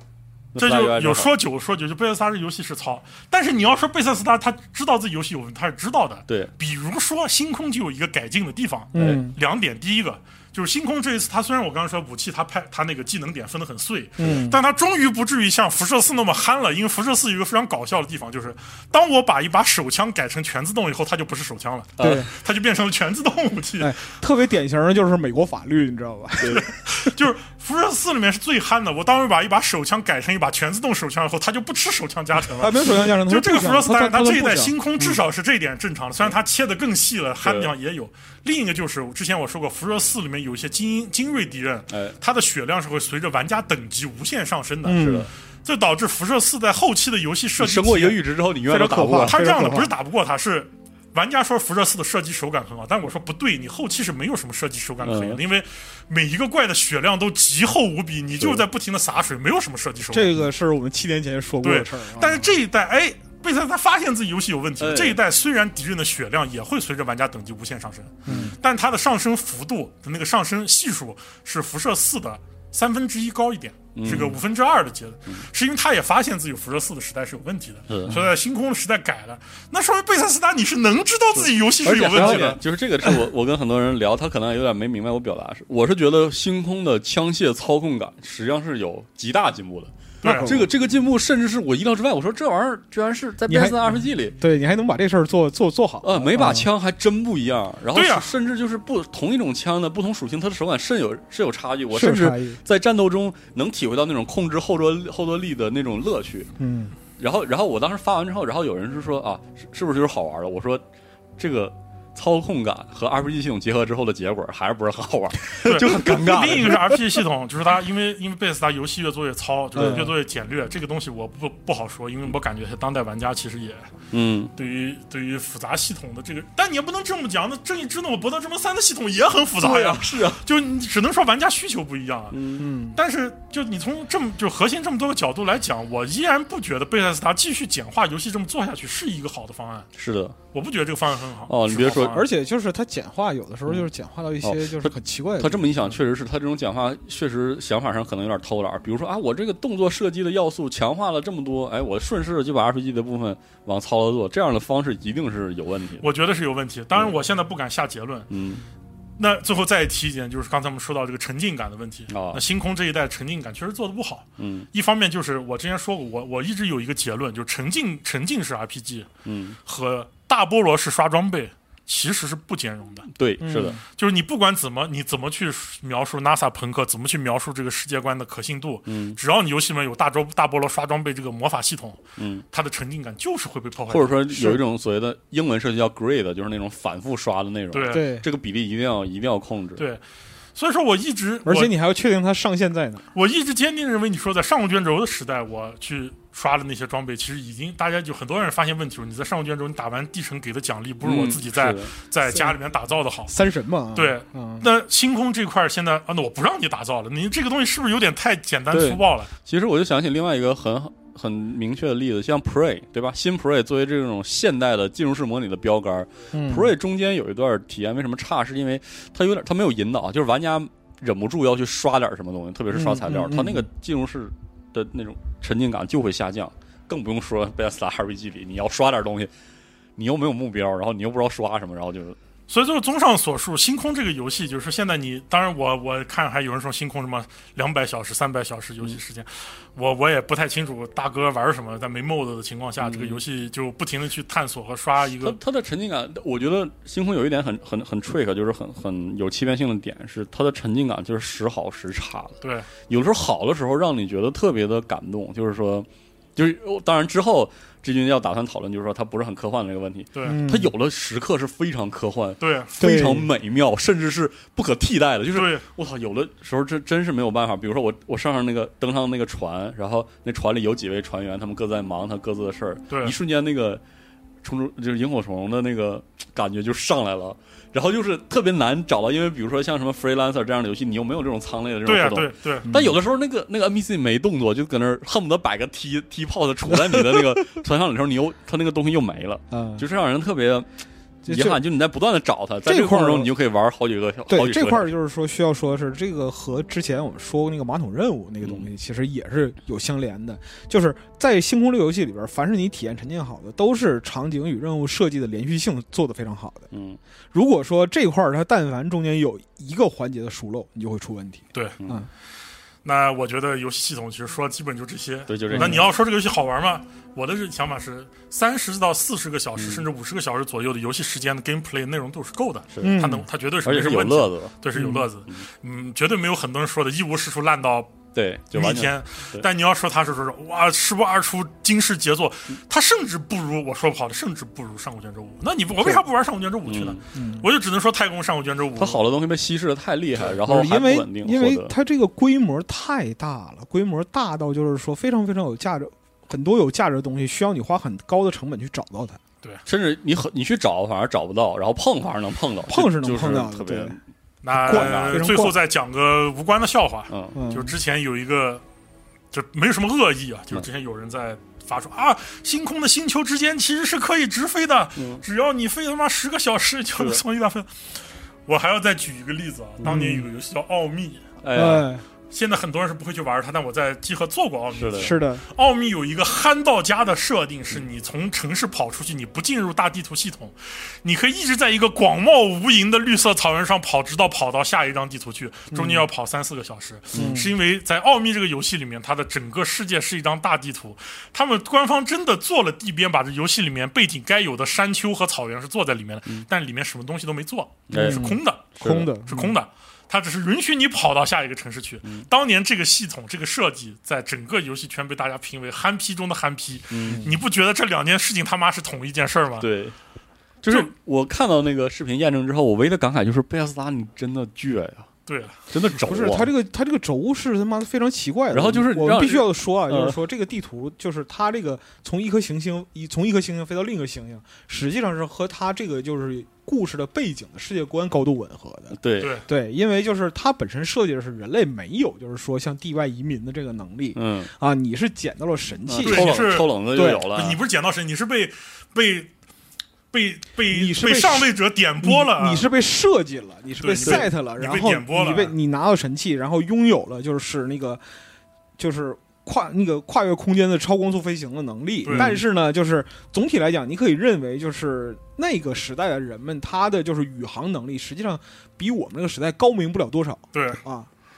那这 Fly UI 就有好说九说九，就贝塞斯达这游戏是糙，但是你要说贝塞斯达他知道自己游戏有问题，他是知道的。对啊比如说星空就有一个改进的地方，嗯两点，第一个就是星空这一次，他虽然我刚刚说武器他拍他那个技能点分得很碎，嗯但他终于不至于像辐射四那么憨了，因为辐射四有一个非常搞笑的地方，就是当我把一把手枪改成全自动以后，它就不是手枪了，呃对，它就变成了全自动武器。哎，特别典型的就是美国法律，你知道吧？就是辐射四里面是最憨的，我当时把一把手枪改成一把全自动手枪以后，它就不吃手枪加成啊，了。没有手枪加成，就这个他辐们不想射四，但是他它们这一代不想嗯星空至少是这一点正常的，虽然它切的更细了，憨地方也有。另一个就是我之前我说过，辐射四里面有一些精英精锐敌人，哎它的血量是会随着玩家等级无限上升的，嗯是的，这导致辐射四在后期的游戏设你计升过一体个验阈值之后，你永远都打不过非常可怕他这样的不非是常打不过他，是玩家说辐射四的射击手感很好，但我说不对，你后期是没有什么射击手感可言的，嗯因为每一个怪的血量都极厚无比，你就是在不停的洒水，没有什么射击手感。这个是我们七年前说过对的事儿啊，，但是这一代哎。贝塞斯他发现自己游戏有问题了。哎这一代虽然敌人的血量也会随着玩家等级无限上升，嗯但它的上升幅度的那个上升系数是辐射四的三分之一高一点，是个五分之二的阶段，是因为他也发现自己辐射四的时代是有问题的，嗯所以在星空的时代改了。那说明贝塞斯达你是能知道自己游戏而是且有还有问一题点的，就是这个是 我我跟很多人聊，他可能有点没明白我表达是，我是觉得星空的枪械操控感实际上是有极大进步的。对那可啊不这个这个进步甚至是我意料之外，我说这玩意儿居然是在你还 PS RPG 里，对你还能把这事儿做做做好，呃，每把枪还真不一样。然后啊对呀甚至就是不同一种枪的不同属性，它的手感甚有是有差异。我是有甚至差异在战斗中能体会到那种控制后坐后坐力的那种乐趣。嗯，然后，然后我当时发完之后，然后有人是说啊，是是不是就是好玩了？我说，这个操控感和 RPG 系统结合之后的结果还是不是很 好玩，就很尴尬。 另一个是 RPG 系统，就是它因为因为贝斯达游戏越做越糙，就是嗯越做越简略，这个东西我不不好说，因为我感觉当代玩家其实也嗯，对于对于复杂系统的这个，但你也不能这么讲，那《正义之怒》《博德之门三》的系统也很复杂对呀啊，，是啊，就你只能说玩家需求不一样啊。嗯但是，就你从这么就核心这么多个角度来讲，我依然不觉得贝塞斯达继续简化游戏这么做下去是一个好的方案。是的，我不觉得这个方案很好。哦你别说而且就是它简化，有的时候就是简化到一哦些就是它很奇怪的他地方。这么一想，确实是他这种讲话，确实想法上可能有点偷懒儿。比如说啊，我这个动作射击的要素强化了这么多，哎，我顺势就把 RPG 的部分往操作做，这样的方式一定是有问题的。我觉得是有问题。当然，我现在不敢下结论。嗯，那最后再提一点，就是刚才我们说到这个沉浸感的问题。哦那星空这一代沉浸感确实做的不好。嗯，一方面就是我之前说过，我我一直有一个结论，就是沉浸沉浸式 RPG 嗯，和大菠萝式刷装备其实是不兼容的。对，是的，就是你不管怎么，你怎么去描述 NASA 朋克，怎么去描述这个世界观的可信度，嗯只要你游戏里面有大周大菠萝刷装备这个魔法系统，嗯，它的沉浸感就是会被破坏或掉。者说有一种所谓的英文设计叫 grade，就是那种反复刷的内容。对对，这个比例一定要一定要控制。对，所以说我一直，而且你还要确定它上限在哪。我我一直坚定认为，你说在上古卷轴的时代，我去刷的那些装备，其实已经大家就很多人发现问题了。你在上古卷轴，你打完地城给的奖励嗯，不如我自己在、是的在家里面打造的好。三神嘛，啊对嗯，那星空这块儿现在啊，那我不让你打造了，你这个东西是不是有点太简单对粗暴了？其实我就想起另外一个很很明确的例子，像 Prey 对吧？新 Prey 作为这种现代的进入式模拟的标杆、嗯 p r e y 中间有一段体验为什么差，是因为它有点它没有引导，就是玩家忍不住要去刷点什么东西，特别是刷材料，嗯嗯嗯它那个进入式的那种沉浸感就会下降，更不用说贝斯达 RPG 里你要刷点东西，你又没有目标，然后你又不知道刷什么，然后就所以就是综上所述，《星空》这个游戏就是现在你，当然我我看还有人说《星空》什么两百小时、三百小时游戏时间，我我也不太清楚大哥玩什么，在没 mod 的情况下，嗯这个游戏就不停的去探索和刷嗯一它 个，它的沉浸感，我觉得星空有一点很很很 trick，就是很很有欺骗性的点是它的沉浸感就是时好时差的。对有的时候好的时候让你觉得特别的感动，就是说，就是哦当然之后志军要打算讨论，就是说它不是很科幻的这个问题，对、嗯它有的时刻是非常科幻、对对非常美妙，甚至是不可替代的。就是对我操，有的时候真真是没有办法。比如说我我上上那个登上那个船，然后那船里有几位船员，他们各自在忙他各自的事儿，对一瞬间那个冲出就是萤火虫的那个感觉就上来了，然后就是特别难找到，因为比如说像什么 freelancer 这样的游戏，你又没有这种舱类的这种对活啊动。对对但有的时候，那个那个 NPC 没动作，就搁那儿恨不得摆个踢踢炮的杵在你的那 个船上的时候，你又他那个东西又没了，嗯，就是让人特别这遗憾。就你在不断的找它，在这个过程块儿中，你就可以玩好几个小好对几这个块儿就是说需要说的是，这个和之前我们说过那个马桶任务那个东嗯西，其实也是有相连的。就是在《星空六》游戏里边，凡是你体验沉浸好的，都是场景与任务设计的连续性做得非常好的。嗯，如果说这块儿它但凡中间有一个环节的疏漏，你就会出问题。对，嗯，那我觉得游戏系统其实说基本就这些。对，就这那样。你要说这个游戏好玩吗？我的是想法是，三十到四十个小时，嗯甚至五十个小时左右的游戏时间的 gameplay 内容度是够的，是嗯它能，它绝对是而且没什是么有问题的乐子的，对，是有乐子，嗯，绝对没有很多人说的一无是处、烂到对，就逆完全天对。但你要说他是说是哇，是不二出惊世杰作，他甚至不如我说不好的，甚至不如上古卷轴五。那你我为啥不玩上古卷轴五去呢？嗯我就只能说太空上古卷轴五，它好的东西被稀释的太厉害，然后就是还因不为稳定，因获为得它这个规模太大了，规模大到就是说非常非常有价值，很多有价值的东西需要你花很高的成本去找到它。甚至你很你去找反而找不到，然后碰反而能碰到，碰就是能就是碰到的特别对那惯了非常最后惯再讲个无关的笑话，嗯嗯，就是之前有一个，就没有什么恶意啊，嗯就是之前有人在发出啊，星空的星球之间其实是可以直飞的，嗯只要你飞他妈十个小时就能是从一大飞。我还要再举一个例子啊，嗯当年有个游戏叫《奥秘》，哎呀，哎，现在很多人是不会去玩它，但我在集合做过《奥秘》。是的，是的，奥秘有一个憨到家的设定，是你从城市跑出去，你不进入大地图系统，你可以一直在一个广袤无垠的绿色草原上跑，直到跑到下一张地图去，中间要跑三四个小时。嗯是因为在奥秘这个游戏里面，它的整个世界是一张大地图，他们官方真的做了地边，把这游戏里面背景该有的山丘和草原是做在里面的，但里面什么东西都没做，哎是空的。是的空的是空嗯的，它只是允许你跑到下一个城市去。当年这个系统、这个设计，在整个游戏圈被大家评为憨批中的憨批。嗯你不觉得这两件事情他妈是同一件事儿吗？对，啊就是我看到那个视频验证之后，我唯一的感慨就是贝塞斯达你真的倔呀、对，真的轴、啊。嗯不是，它这个它这个轴是他妈的非常奇怪的。然后就是我让们必须要说啊，嗯就是说这个地图就是它这个从一颗行星一从一颗行星飞到另一个行星，实际上是和它这个就是故事的背景的世界观高度吻合的。对，对对，因为就是它本身设计的是人类没有，就是说像地外移民的这个能力嗯，啊，你是捡到了神器，抽你冷是抽冷子就有不了。你不是捡到神，你是被被被被你是被上位者点拨了啊。你，你是被设计了，你是被对你被 set 了，你被然后点播了啊你被你拿到神器，然后拥有了就是那个就是跨那个跨越空间的超光速飞行的能力对。但是呢，就是总体来讲，你可以认为就是那个时代的人们，他的就是宇航能力，实际上比我们那个时代高明不了多少对啊。